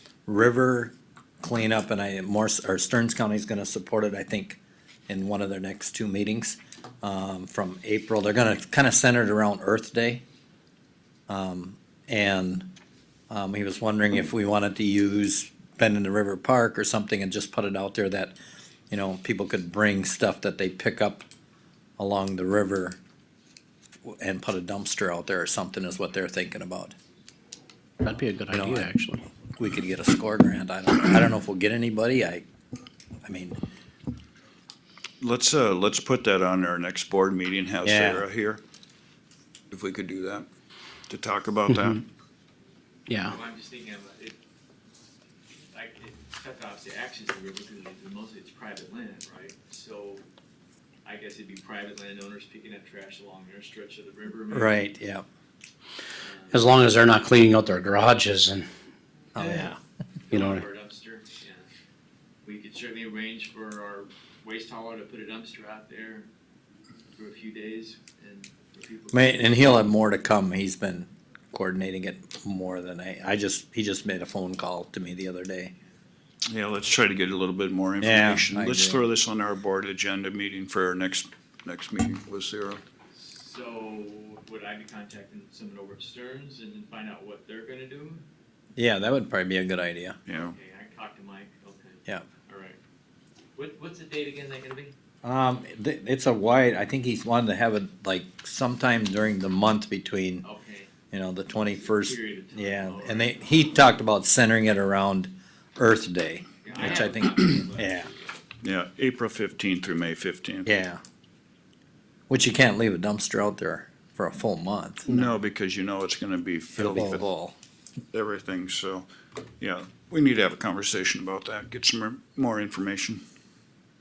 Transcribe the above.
river cleanup and I, Morse, or Stearns County's gonna support it, I think, in one of their next two meetings, um, from April. They're gonna kinda center it around Earth Day. Um, and, um, he was wondering if we wanted to use Bend in the River Park or something and just put it out there that, you know, people could bring stuff that they pick up along the river and put a dumpster out there or something is what they're thinking about. That'd be a good know, idea, I- actually. We could get a score grant. I don't, I don't know if we'll get anybody. I, I mean, Let's, uh, let's put that on our next board meeting, have Yeah. Sarah here, if we could do that, to talk about that. Mm-hmm. Oh. Yeah, Well, I'm just thinking of, it, like, it, except obviously access to river, because it's mostly it's private land, right? So I guess it'd be private landowners picking up trash along their stretch of the river. maybe. Uh, right, yeah. as long as they're not cleaning out their garages and, Oh, yeah. you know, Or a dumpster, yeah. We could certainly arrange for our waste hauler to put a dumpster out there for a few days and for people. to- May- and he'll have more to come. He's been coordinating it more than I, I just, he just made a phone call to me the other day. Yeah, let's try to get a little bit more information. I Let's agree. throw this on our board agenda meeting for our next, next meeting with Sarah. So would I be contacting someone over at Stearns and then find out what they're gonna do? Yeah, that would probably be a good idea. Yeah, Okay, I talked to Mike, okay. Yeah. All right. What, what's the date again, is that gonna be? Um, th- it's a wide, I think he's wanted to have it like sometime during the month between, Okay. you know, the twenty-first. Period of time. Yeah, All right. and they, he talked about centering it around Earth Day. Yeah, which have I a think- copy of that. yeah. yeah, April fifteenth through May fifteenth. Yeah. Which you can't leave a dumpster out there for a full month. No, because you know it's gonna be It'll filled be with full. everything, so, yeah, we need to have a conversation about that, get some more- more information.